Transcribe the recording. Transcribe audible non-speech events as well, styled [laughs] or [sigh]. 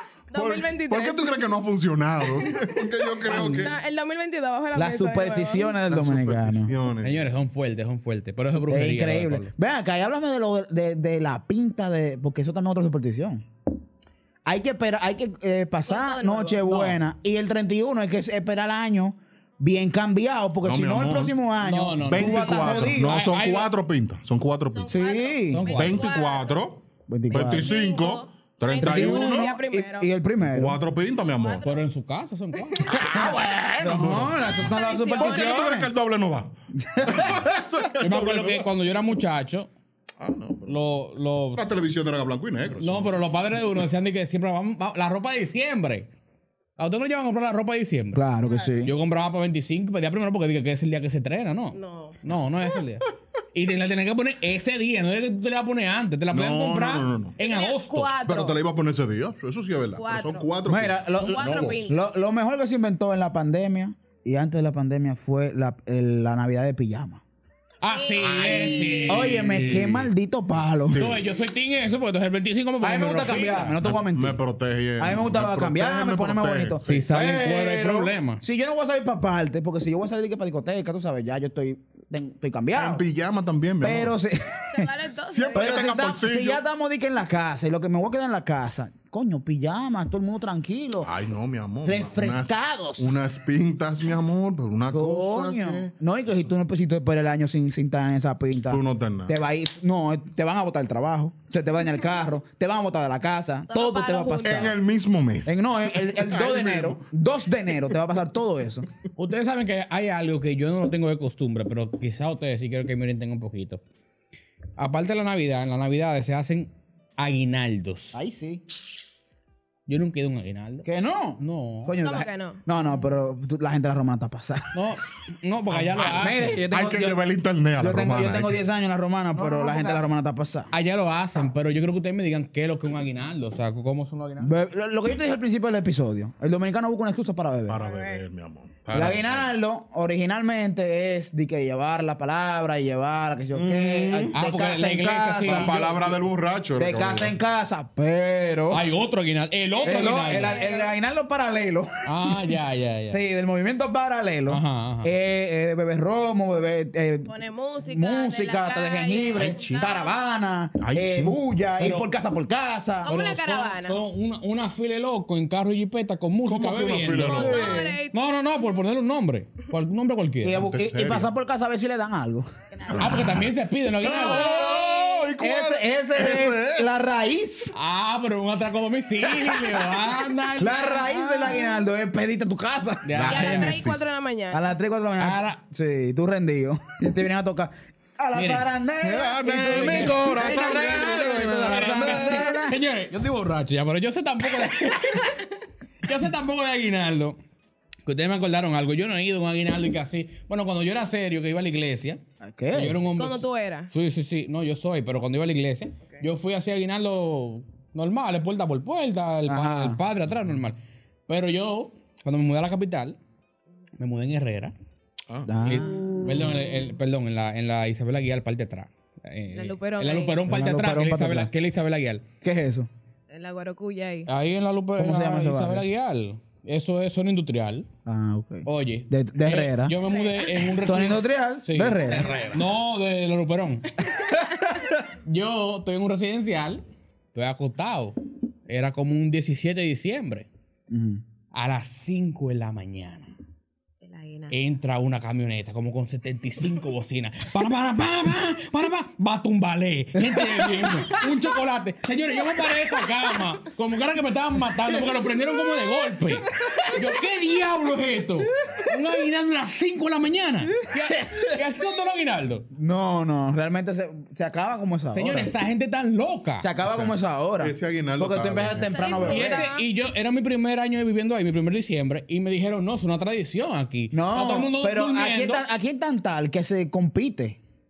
¿Por- 2023. ¿Por qué tú crees que no ha funcionado? Porque yo creo que. No, el 2022 abajo de la Las mesa. de nuevo. supersticiones del Las dominicano. supersticiones. Señores, son fuertes, son fuertes. Pero eso es brujería. Es lo de increíble. Pablo. Ven acá, y háblame de, lo, de, de la pinta de. Porque eso también es otra superstición. Hay que esperar, hay que eh, Todo pasar de nuevo. Nochebuena y el 31 hay que esperar el año bien cambiado, porque No, si mi no, el amor. próximo año. No, no, no. tú vas a estar 24. jodido. No, son Hay- hay- cuatro pintas. Son cuatro pintas. Sí. Son cuatro. 24, 24. 25, 31 31. día primero. Y, y el primero. Cuatro pintas, mi amor. Pero en su casa son cuatro. No, esas son las ¿Por Tradición. qué tú crees que supersticiones. el doble no [laughs] va? Yo me acuerdo que cuando yo era muchacho, Ah, no, pero lo- lo- La televisión era blanco y negro. no, pero los padres de uno decían de que siempre vamos, va- la ropa de diciembre. A ustedes no llevan a comprar la ropa de diciembre. Claro que sí. Yo compraba para 25 y pedía primero porque dije que es el día que se estrena, ¿no? No. No, no es el día. Y te la tenían que poner ese día, no era que tú te la pones antes, te la No, podían comprar no, no, no. en Tenía agosto. Cuatro. Pero te la iba a poner ese día. Eso sí es verdad. Pero son Cuatro. cuatro. Mira, lo, lo- Cuatro No, pintas. lo- lo mejor que se inventó en la pandemia y antes de la pandemia fue la, el- la Navidad de pijama. Ah, sí, eh, sí. Óyeme, qué maldito palo. No, yo soy team eso, porque entonces el 25 me A mí me gusta cambiarme, no te voy a Me mentir. protege. A mí me gusta cambiarme, ponerme bonito. Si sale en cuero hay Pero, problema. Si yo no voy a salir para parte, porque si yo voy a salir de que para discoteca, tú sabes, ya yo estoy, ten- estoy En cambiado. pijama también, mi amor. Pero si, Te vale entonces. Siempre [laughs] que pero si, tenga está- bolsillo. si ya estamos de que en la casa y lo que me voy a quedar en la casa, coño, pijama, todo el mundo tranquilo. Ay, no, mi amor. Refrescados. Unas, unas pintas, mi amor, pero una Coño. cosa que No, y que si tú no si tú esperas el año sin, sin estar en esa pinta. tú no tenés Te nada. va a ir, no, te van a botar el trabajo, se te va a dañar el carro, te van a botar de la casa, Todo todo, pago te va a junto. pasar. En el mismo mes. En- no, el, el- [laughs] el 2 de enero, 2 de enero te va a pasar todo eso. Ustedes saben que hay algo que yo no lo tengo de costumbre, pero quizá ustedes sí quiero que me orienten un poquito. Aparte de la Navidad, en la Navidad se hacen aguinaldos. Ahí sí. Yo nunca he ido a un aguinaldo. ¿Que no? No. Coño, ¿Cómo la- que no? No, no, pero tú- la gente de la romana está pasada. No, no, porque allá lo Mire, hacen. Ah, yo Hay tengo, que yo, llevar el internet a la yo tengo, romana. eh. yo tengo hay que- 10 años en la romana, pero la gente de la romana está pasada. Allá lo hacen, pero yo creo que ustedes me digan qué es lo que es un aguinaldo. O sea, cómo son los aguinaldos. Be- Lo, lo que yo te dije al principio del episodio, el dominicano busca una excusa para beber. Para beber, mi amor. Para El beber. aguinaldo originalmente es de que llevar la palabra y llevar, que sé yo qué, Mm. de Ah, porque casa la en iglesia casa, sí. La palabra del borracho. era de que casa hablaba. en casa, pero Hay otro aguinaldo. El otro el, aguinaldo. el- el aguinaldo paralelo, Ah, ya, ya, ya. sí, del movimiento paralelo, Ajá, ajá. eh, eh, beber romo, beber eh, Pone música. música, de té la de calle, jengibre, tal. caravana, Ay, eh, sí. bulla, ir Pero- por casa por casa. eh, ¿Cómo la Son- caravana? Son, una, una fila de loco en carro y jipeta con música ¿Cómo que una bebiendo. fila de loco? Motores y- No, no, no, por ponerle un nombre. Cual, un nombre Y, cualquiera. a bu- Ponte y- y serio. pasar por casa a ver si le dan [laughs] algo. Ah, porque también se piden, ¿no? Ah. ¡Oh! ¿Y cuál? Ese, ese es la raíz. Ah, pero un atraco a domicilio. Anda. [laughs] La raíz del aguinaldo es pedirte tu casa. Ya. Y a las 3 y Génesis. 4 de la mañana. [laughs] A las 3, 4 de la mañana. Ahora- Sí, tú rendido. [laughs] Y te vienen a tocar. A la Miren. parandera. Dame mi [laughs] corazón. Señores, yo estoy borracho ya, pero yo sé tampoco de- [laughs] yo sé tampoco de aguinaldo. Que ustedes me acordaron algo. Yo no he ido a un aguinaldo y que así. Bueno, cuando yo era serio, que iba a la iglesia. que Yo era ¿Qué? un hombre. Cuando tú eras. Sí, sí, sí. No, yo soy, pero cuando iba a la iglesia, yo fui así a aguinaldo normal, puerta por puerta, el, pa- Ajá. el padre atrás, normal. Pero yo, cuando me mudé a la capital, me mudé en Herrera. Ah. Es- perdón, el- el- perdón, en la, en la Isabel Aguilar, parte atrás. Eh, La Luperón, En la ahí. Luperón, parte En la atrás. Luperón, que es parte la Isabel- atrás. Que es la Isabel Aguilar. ¿Qué es eso? En la Guarocuya ahí. Ahí en la Luperón. ¿Cómo se llama ese Isabel barrio? Aguilar. Eso es zona industrial. Ah, ok. Oye. De- de eh, Herrera. yo me mudé en un Zona refugio. industrial Sí. de Herrera. No, de la [laughs] Luperón. yo estoy en un residencial. Estoy acostado. Era como un 17 de diciembre. Ujú. A las 5 de la mañana. El águila. entra una camioneta como con 75 bocinas. Para, para, para, para, para, para. Va a tumbalé. Gente bebiendo. Un chocolate. Señores, yo me paré de esa cama. Como que era que me estaban matando porque lo prendieron como de golpe. Yo, ¿qué diablo es esto? Un aguinaldo a las 5 de la mañana. ¿Qué ha sido todo el aguinaldo? No, no, realmente se, se acaba como esa hora. Señores, esa gente tan loca. se acaba como esa hora. ese aguinaldo Porque tú estaba empiezas bien. temprano a Y, beber. ese- y yo, era mi primer año viviendo ahí, mi primer diciembre, y me dijeron, no, es una tradición aquí. Está todo el No, mundo pero aquí durmiendo. está, aquí es tan tal que se compite.